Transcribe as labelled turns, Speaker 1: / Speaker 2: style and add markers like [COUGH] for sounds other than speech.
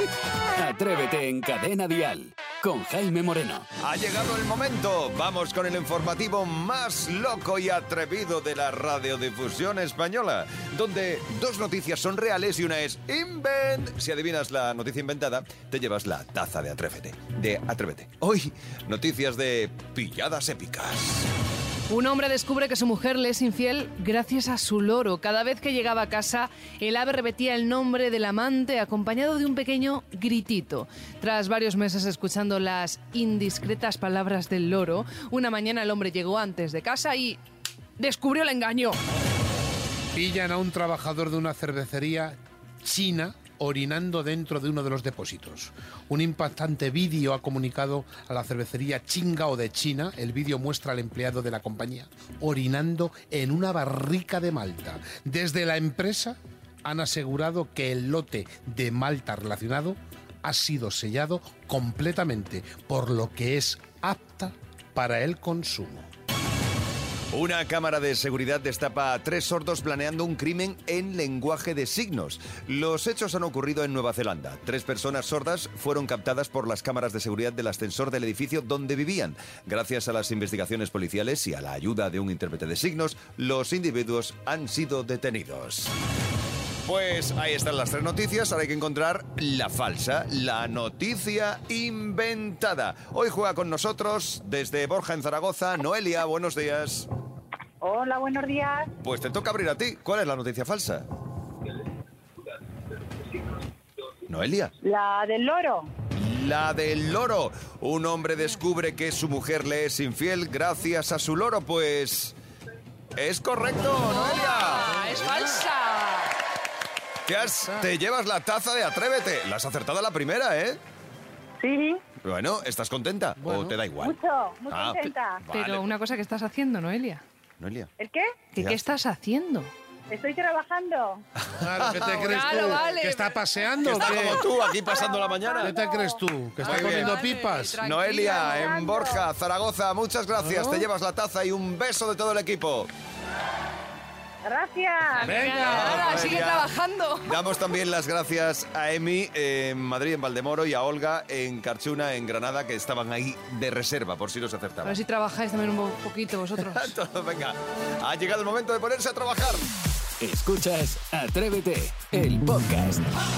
Speaker 1: Atrévete en Cadena Dial con Jaime Moreno.
Speaker 2: Ha llegado el momento. Vamos con el informativo más loco y atrevido de la radiodifusión española, donde dos noticias son reales y una es invent. Si adivinas la noticia inventada, te llevas la taza de Atrévete. De Atrévete. Hoy, noticias de pilladas épicas.
Speaker 3: Un hombre descubre que su mujer le es infiel gracias a su loro. Cada vez que llegaba a casa, el ave repetía el nombre del amante acompañado de un pequeño gritito. Tras varios meses escuchando las indiscretas palabras del loro, una mañana el hombre llegó antes de casa y descubrió el engaño.
Speaker 4: Pillan a un trabajador de una cervecería china orinando dentro de uno de los depósitos. Un impactante vídeo ha comunicado a la cervecería Chingao de China. El vídeo muestra al empleado de la compañía orinando en una barrica de malta. Desde la empresa han asegurado que el lote de malta relacionado ha sido sellado completamente, por lo que es apta para el consumo.
Speaker 2: Una cámara de seguridad destapa a tres sordos planeando un crimen en lenguaje de signos. Los hechos han ocurrido en Nueva Zelanda. Tres personas sordas fueron captadas por las cámaras de seguridad del ascensor del edificio donde vivían. Gracias a las investigaciones policiales y a la ayuda de un intérprete de signos, los individuos han sido detenidos. Pues ahí están las tres noticias. Ahora hay que encontrar la falsa, la noticia inventada. Hoy juega con nosotros desde Borja en Zaragoza. Noelia, buenos días.
Speaker 5: Hola, buenos días.
Speaker 2: Pues te toca abrir a ti. ¿Cuál es la noticia falsa? Noelia.
Speaker 5: La del loro.
Speaker 2: La del loro. Un hombre descubre que su mujer le es infiel gracias a su loro, pues... Es correcto, Noelia.
Speaker 3: ¡Ah, es falsa!
Speaker 2: Te, has- te llevas la taza de Atrévete. La has acertado a la primera, ¿eh?
Speaker 5: Sí.
Speaker 2: Bueno, ¿estás contenta? ¿O te da igual?
Speaker 5: Mucho, muy
Speaker 2: Ah,
Speaker 5: contenta.
Speaker 2: vale.
Speaker 3: Pero una cosa que estás haciendo, Noelia.
Speaker 2: Noelia.
Speaker 5: ¿El qué?
Speaker 3: ¿Que ¿Qué estás haciendo?
Speaker 5: Estoy trabajando.
Speaker 4: Claro, ¿qué te crees
Speaker 5: Claro,
Speaker 4: tú?
Speaker 5: vale.
Speaker 4: ¿Que está paseando?
Speaker 2: Que está
Speaker 4: o qué?
Speaker 2: como tú, aquí pasando la mañana.
Speaker 4: ¿Qué te crees tú? ¿Que está
Speaker 2: Muy bien.
Speaker 4: comiendo pipas?
Speaker 2: Noelia, en Borja, Zaragoza, muchas gracias.
Speaker 4: Claro.
Speaker 2: Te llevas la taza y un beso de todo el equipo. Ah,
Speaker 5: Gracias.
Speaker 3: Ahora Ah, sigue
Speaker 2: Noelia.
Speaker 3: trabajando.
Speaker 2: Damos también las gracias a Emi eh, en Madrid, en Valdemoro, y a Olga en Carchuna, en Granada, que estaban ahí de reserva, por si los
Speaker 3: A ver
Speaker 2: acertaban.
Speaker 3: si trabajáis también un po- poquito vosotros.
Speaker 2: [LAUGHS] Todo, venga, ha llegado el momento de ponerse a trabajar.
Speaker 1: Escuchas Atrévete, el podcast.